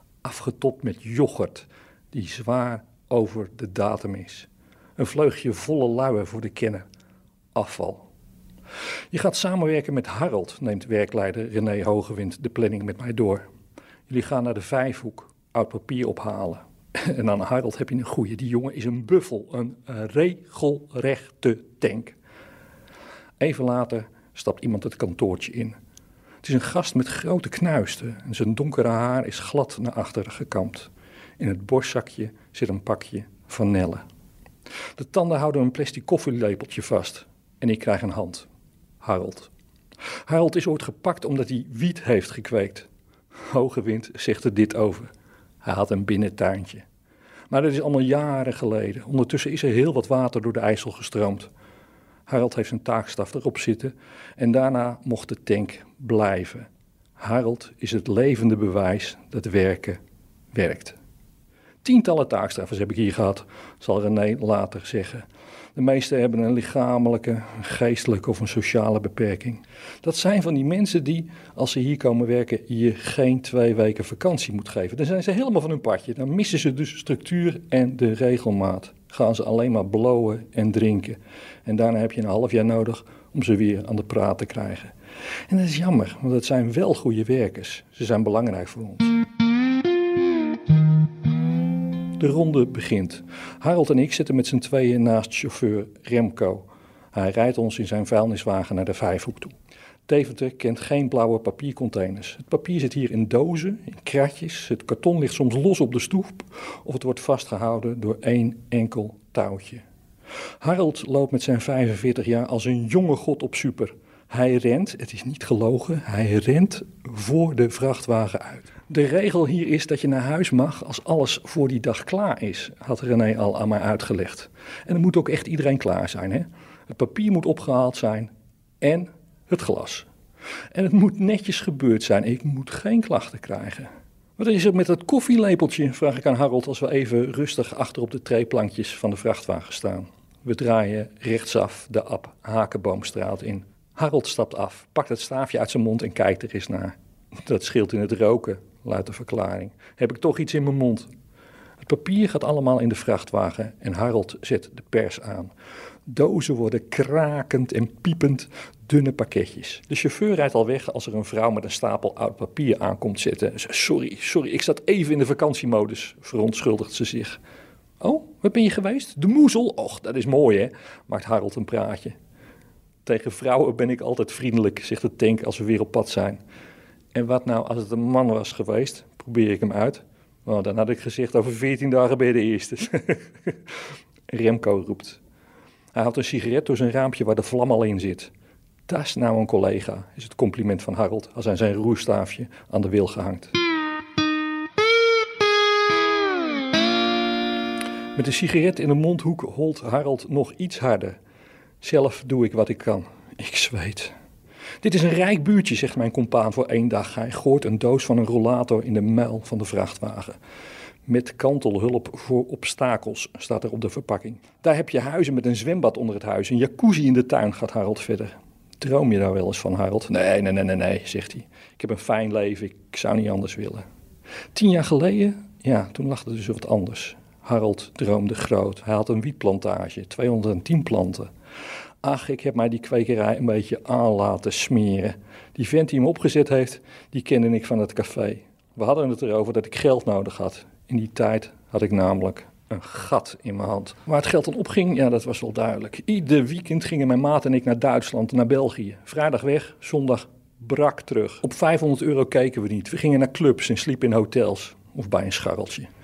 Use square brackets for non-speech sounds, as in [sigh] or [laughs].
afgetopt met yoghurt, die zwaar over de datum is. Een vleugje volle luien voor de kenner. Afval. Je gaat samenwerken met Harold, neemt werkleider René Hogewind de planning met mij door. Jullie gaan naar de Vijfhoek, oud papier ophalen. En aan Harold heb je een goeie. Die jongen is een buffel, een regelrechte tank. Even later stapt iemand het kantoortje in. Het is een gast met grote knuisten en zijn donkere haar is glad naar achteren gekamd. In het borstzakje zit een pakje vanille. De tanden houden een plastic koffielepeltje vast en ik krijg een hand. Harold. Harold is ooit gepakt omdat hij wiet heeft gekweekt. Hoge wind zegt er dit over. Hij had een binnentuintje. Maar dat is allemaal jaren geleden. Ondertussen is er heel wat water door de IJssel gestroomd. Harold heeft zijn taakstaf erop zitten en daarna mocht de tank blijven. Harold is het levende bewijs dat werken werkt. Tientallen taakstraffers heb ik hier gehad, zal René later zeggen. De meeste hebben een lichamelijke, geestelijke of een sociale beperking. Dat zijn van die mensen die, als ze hier komen werken, je geen twee weken vakantie moet geven. Dan zijn ze helemaal van hun padje. Dan missen ze dus structuur en de regelmaat. Gaan ze alleen maar blowen en drinken. En daarna heb je een half jaar nodig om ze weer aan de praat te krijgen. En dat is jammer, want het zijn wel goede werkers. Ze zijn belangrijk voor ons. De ronde begint. Harold en ik zitten met z'n tweeën naast chauffeur Remco. Hij rijdt ons in zijn vuilniswagen naar de Vijfhoek toe. Deventer kent geen blauwe papiercontainers. Het papier zit hier in dozen, in kratjes. Het karton ligt soms los op de stoep of het wordt vastgehouden door één enkel touwtje. Harold loopt met zijn 45 jaar als een jonge god op super. Hij rent, het is niet gelogen, hij rent voor de vrachtwagen uit. De regel hier is dat je naar huis mag als alles voor die dag klaar is, had René al aan mij uitgelegd. En er moet ook echt iedereen klaar zijn. Hè? Het papier moet opgehaald zijn en het glas. En het moet netjes gebeurd zijn. Ik moet geen klachten krijgen. Wat is er met dat koffielepeltje? Vraag ik aan Harold als we even rustig achter op de treeplankjes van de vrachtwagen staan. We draaien rechtsaf de Ab Hakenboomstraat in. Harold stapt af, pakt het staafje uit zijn mond en kijkt er eens naar. Dat scheelt in het roken, luidt de verklaring. Heb ik toch iets in mijn mond? Het papier gaat allemaal in de vrachtwagen en Harold zet de pers aan. Dozen worden krakend en piepend dunne pakketjes. De chauffeur rijdt al weg als er een vrouw met een stapel oud papier aankomt zitten. Sorry, sorry, ik zat even in de vakantiemodus, verontschuldigt ze zich. Oh, waar ben je geweest? De moezel? Och, dat is mooi hè, maakt Harold een praatje. Tegen vrouwen ben ik altijd vriendelijk, zegt de tank als we weer op pad zijn. En wat nou als het een man was geweest? Probeer ik hem uit. Nou, dan had ik gezegd, over 14 dagen ben je de eerste. [laughs] Remco roept. Hij haalt een sigaret door zijn raampje waar de vlam al in zit. Dat is nou een collega, is het compliment van Harold als hij zijn roerstaafje aan de wil gehangt. Met een sigaret in de mondhoek holt Harold nog iets harder. Zelf doe ik wat ik kan. Ik zweet. Dit is een rijk buurtje, zegt mijn compaan voor één dag. Hij gooit een doos van een rollator in de muil van de vrachtwagen. Met kantelhulp voor obstakels staat er op de verpakking. Daar heb je huizen met een zwembad onder het huis, een jacuzzi in de tuin, gaat Harold verder. Droom je daar wel eens van, Harold? Nee, nee, nee, nee, nee, zegt hij. Ik heb een fijn leven, ik zou niet anders willen. Tien jaar geleden, ja, toen lag het dus wat anders. Harold droomde groot. Hij had een wietplantage, 210 planten. Ach, ik heb mij die kwekerij een beetje aan laten smeren. Die vent die hem opgezet heeft, die kende ik van het café. We hadden het erover dat ik geld nodig had. In die tijd had ik namelijk een gat in mijn hand. Waar het geld dan opging, ja, dat was wel duidelijk. Ieder weekend gingen mijn maat en ik naar Duitsland, naar België. Vrijdag weg, zondag brak terug. Op 500 euro keken we niet. We gingen naar clubs en sliepen in hotels of bij een scharreltje.